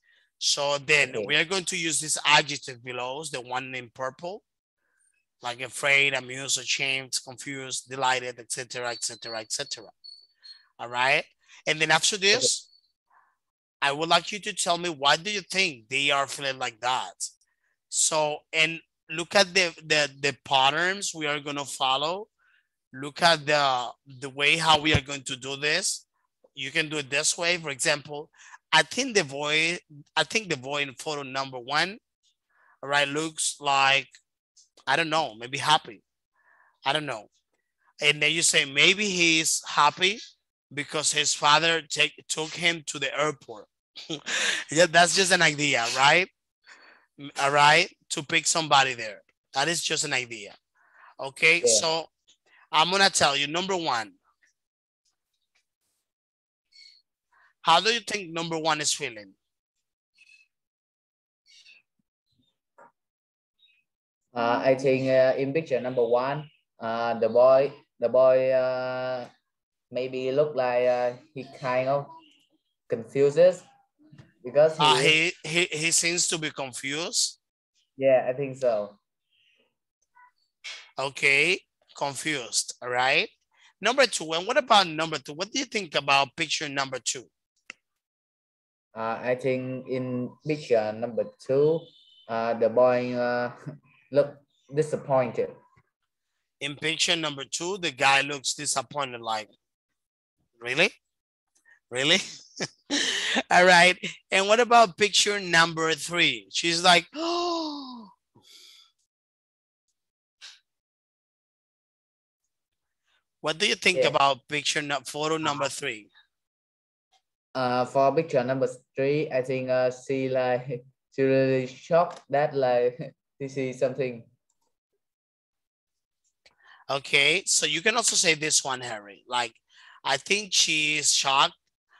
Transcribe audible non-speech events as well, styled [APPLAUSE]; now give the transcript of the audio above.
So then we are going to use this adjective below, the one in purple, like afraid, amused, ashamed, confused, delighted, etc., etc., etc. All right. And then after this. I would like you to tell me why do you think they are feeling like that? So, and look at the the the patterns we are going to follow. Look at the the way how we are going to do this. You can do it this way. For example, I think the boy, I think the boy in photo number one, all right, looks like, I don't know, maybe happy. I don't know. And then you say maybe he's happy because his father take, took him to the airport. [LAUGHS] yeah, that's just an idea, right? All right, to pick somebody there. That is just an idea. Okay, Yeah. so I'm gonna tell you number one. How do you think number one is feeling? Uh, I think uh, in picture number one, uh, the boy, the boy uh, maybe look like uh, he kind of confuses because he, Uh, he, he he seems to be confused. Yeah, I think so. Okay, confused. All right. Number two. And what about number two? What do you think about picture number two? Uh, I think in picture number two, uh, the boy uh, [LAUGHS] look disappointed. In picture number two, the guy looks disappointed, like, really? Really? [LAUGHS] All right. And what about picture number three? She's like, [GASPS] oh. What do you think Yeah. about picture photo number three? Uh, for picture number three, I think uh, she like [LAUGHS] she really shocked that like [LAUGHS] she see something. Okay, so you can also say this one, Harry. Like, I think she is shocked